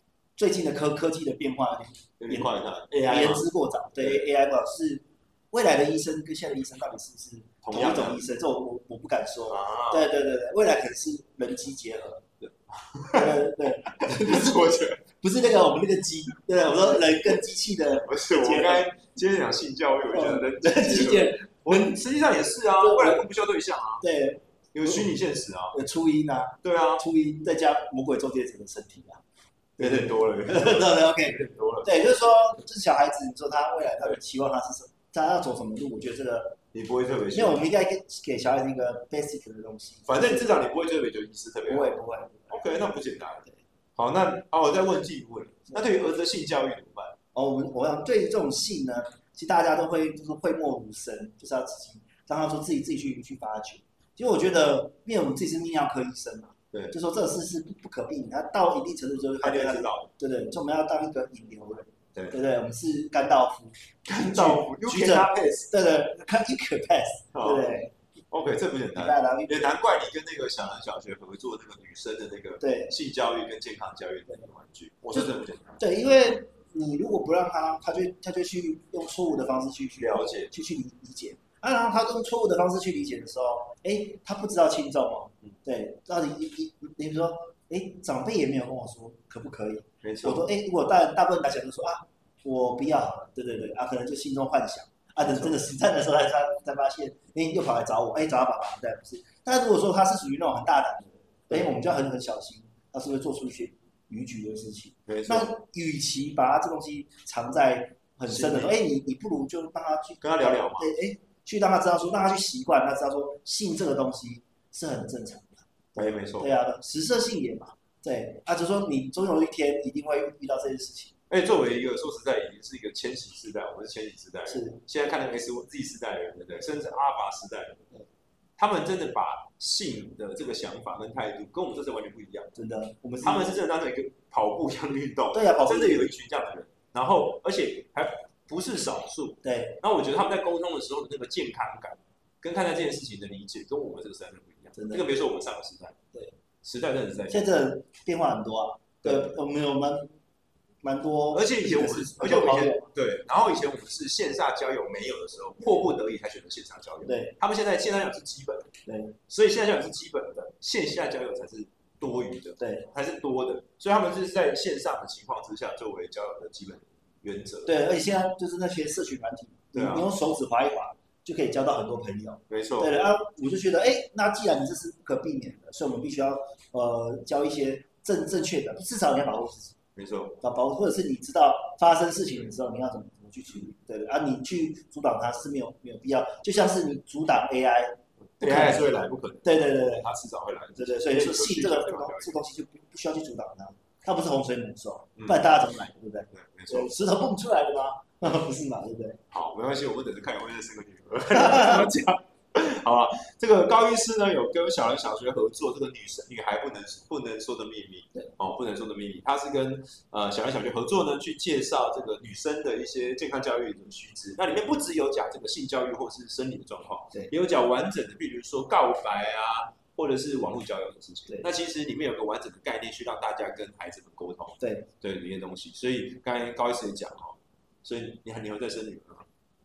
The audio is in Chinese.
最近的科科技的变化有点快了，言 AI 嘛之过早，对 AI 吧是未来的医生跟现在的医生到底是不是同同样一的种医生？这我我我不敢说。啊， 对对对对，未来可能是人机结合。对对对对，是我觉得不是那个我们那个机，对我说人跟机器的不是，我应该今天讲性教育，我觉得人人机机结合界，我们实际上也是啊，对未来更不需要对象啊，对有虚拟现实啊，有初音啊，对啊，初音再加魔鬼终结者的身体啊， 有点多了，有对对对，OK，点多了，对，就是说，就是小孩子，你说他未来到底期望他是什么，他要走什么路？我觉得这个，你不会特别因为想我，们应该给给小孩子一个 basic 的东西。反正至少你不会特别觉得医师特别不好会不会， ，OK，那不简单。好，那啊，我再问进一步问，那对于儿子的性教育怎么办？哦，我们我想对这种性呢，其实大家都会就是讳莫如深，就是要自己让他说自己自己去去发掘。其实我觉得，因为我们自己是泌尿科医生嘛，对就说这个事是不不可避免，他到一定程度之后就他看就见他知道，对对，就我们要当一个引流人，对对不对？我们是甘道夫， 干到夫，You 举 can 着 not pass。对对，看一可 pass，对不哦对？ OK，这不简你单，来来，也难怪你跟那个小南小学合作那个女生的那个对。性教育跟健康教育的那个玩具，我说这不简单，对，因为你如果不让他，他就他就去用错误的方式去去了解，去去理理解。啊，然后他用错误的方式去理解的时候，哎，他不知道轻重哦嗯。对，到底你你你比如说，哎，长辈也没有跟我说可不可以。没我错，说，哎，如果大大部分来讲就说啊，我不要好了。对对对，啊，可能就心中幻想。啊，等真的实战的时候，他才才发现，哎，又跑来找我，哎，找他爸爸，对，不是。但如果说他是属于那种很大胆的人，哎，我们就要很很小心，他是不是做出一些逾矩的事情。没错，那与其把它这东西藏在很深的时候，哎、你你不如就让他去跟他聊聊嘛对，哎、去让他知道说，让他去习惯，让他知道说性这个东西是很正常的，对，哎没错对。啊，食色性也嘛，对，啊，就说你总有一天一定会遇到这件事情，而且哎作为一个说实在，已经是一个千禧世代，我们是千禧世代人，是，现在看那个 S Z 世代人，对不对？甚至阿尔法世代人对，他们真的把性的这个想法跟态度跟我们这次完全不一样。真的，我们是他们是真的当成一个跑步一样的运动，嗯对啊，保护真的有一群这样的人，然后而且还不是少数。对，那我觉得他们在沟通的时候的那个健康感，跟看待这件事情的理解，跟我们这个时代真的不一样。真的这个别说我们上个时代，对，时代真的是在变。现在真的变化很多啊，对对，我们有蛮蛮多，而且以前我们，而且我们以朋前友，对，然后以前我们是线下交友没有的时候，迫不得已才选择线上交友。对他们现在线上交友是基本的，对所以线下交友是基本的，线下交友才是多余的，对还是多的，所以他们是在线上的情况之下作为交友的基本原则。，对，而且现在就是那些社群软体，对啊你用手指划一划就可以交到很多朋友。没错对，的啊，我就觉得，哎，那既然你这是不可避免的，所以我们必须要呃教一些正正确的，至少你要保护自己，没错，啊，保护或者是你知道发生事情的时候你要怎么怎么去处理，对的啊，你去阻挡它是没有没有必要，就像是你阻挡 AI，对，还是会来，不可能，对对对对他迟早会来的。对对，所以说性这个这个东这个东西就不不需要去阻挡它，它不是洪水猛兽，不然大家怎么来，对不对？对，嗯没错对，。石头蹦出来的 吗？不是嘛，对不对？ 好，没关系，我们等着看有没有再生个女儿。怎么讲？好了，这个高医师呢有跟小人小学合作，这个女生女孩不能不能说的秘密，对哦，不能说的秘密，他是跟呃小人小学合作呢，去介绍这个女生的一些健康教育的须知。那里面不只有讲这个性教育或是生理的状况，对也有讲完整的，比如说告白啊，或者是网络交友的事情对。那其实里面有个完整的概念，去让大家跟孩子们沟通，对对里面的东西。所以刚才高医师也讲哦，所以你还你会再生女儿吗？